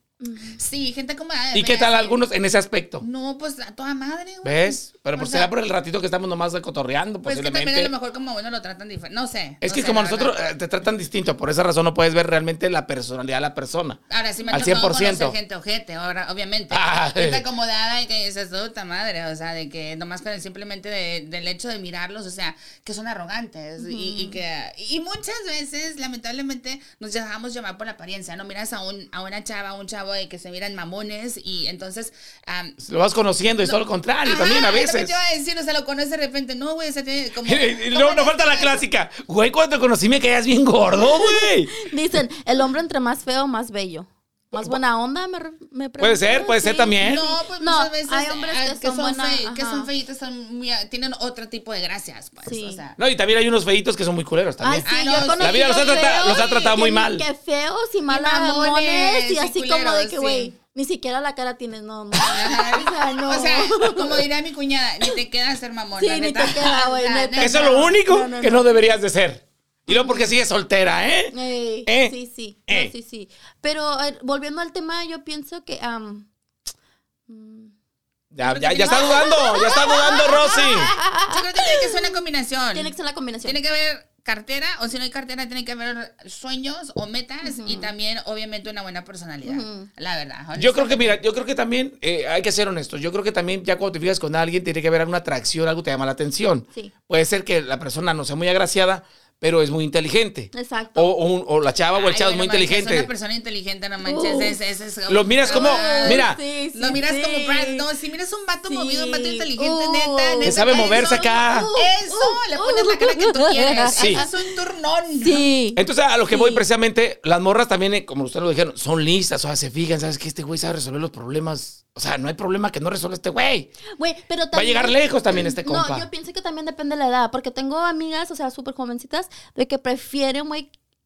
Sí, gente acomodada. de ¿Y qué veras, tal sí. algunos en ese aspecto? No, pues a toda madre, güey. ¿Ves? Pero O pues sea, será por el ratito que estamos nomás cotorreando, Pues que también a posiblemente. lo mejor como uno lo tratan diferente, no sé. Es no que sé, como la nosotros verdad. eh, te tratan distinto, por esa razón no puedes ver realmente la personalidad de la persona. Ahora sí me ha Al tocado 100%. conocer gente ojete, ahora, obviamente. Ah, gente eh. acomodada y que dices, puta madre, o sea, de que nomás con el simplemente de- del hecho de mirarlos, o sea, que son arrogantes y, y que... Y muchas veces, lamentablemente, nos dejamos llevar por la apariencia, ¿no? Miras a, un, a una chava, a un chavo de que se miran mamones y entonces... am, Pues, Lo vas conociendo y es todo lo contrario ajá, pues también a es lo que veces. te iba a decir, o sea, lo conoces de repente, no, güey, o sea, tiene como... Y luego no falta la clásica. Güey, cuando te conocí me caías bien gordo, güey. Dicen, el hombre entre más feo, más bello. Más buena onda, me, re- me Puede pregunto, ser, puede ser sí. también. No, pues No, muchas veces hay hombres ah, que son buena- fe- que ajá. son feitos, son muy- ah, tienen otro tipo de gracias, pues, Sí. o sea. No, y también hay unos feitos que son muy culeros también. Ay, Ah, sí, Ay, yo Ah, no, he conocido la vida los ha tratado- feos los ha tratado que- muy mal. Que feos y mal mamones, mamones y y así como culeros, de que, güey, sí. Ni siquiera la cara tienes, no, no. Ajá. O sea, no. O sea, como dirá mi cuñada, ni te queda ser mamón. Sí, la ni neta. te queda, güey, La neta. Ah, Eso es lo único No, no, que no. no deberías de ser. Y luego porque sigues soltera, ¿eh? Ey, Eh, sí, sí, no, eh. sí, sí. Pero a ver, volviendo al tema, yo pienso que... am, mm, Ya, ya, ya está dudando, ya está dudando Rosy. Yo creo que tiene que ser una combinación. ah. tiene que ser la combinación. Tiene que haber cartera, o si no hay cartera, tiene que haber sueños o metas y también, obviamente, una buena personalidad. Ujú. La verdad. Yo creo que, mira, yo creo que también eh, hay que ser honestos. Yo creo que también ya cuando te fijas con alguien tiene que haber alguna atracción, algo que te llama la atención. Sí. Puede ser que la persona no sea muy agraciada, pero es muy inteligente. Exacto. O, o un- o la chava o el Ay, chavo es bueno, muy manches, inteligente. Una persona inteligente, no manches. Uh. es- es- es- Lo miras como- Ah, mira, sí, sí, Lo miras sí. como Brad. No, si miras un vato Sí. movido, un vato inteligente, Uh. neta, Que neta. sabe eso- moverse acá. Eso, Uh, le pones uh, la cara que tú quieres. Sí. Eso es un turnón. Sí. Entonces, a lo que Sí. voy precisamente, las morras también, eh, como ustedes lo dijeron, son listas, o sea, se fijan, ¿sabes que Este güey sabe resolver los problemas. O sea, no hay problema que no resuelva este güey. Güey, pero Va a también- llegar lejos también este compa. No, yo pienso que también depende de la edad, porque tengo amigas, o sea, súper jovencitas, de que prefieren, güey,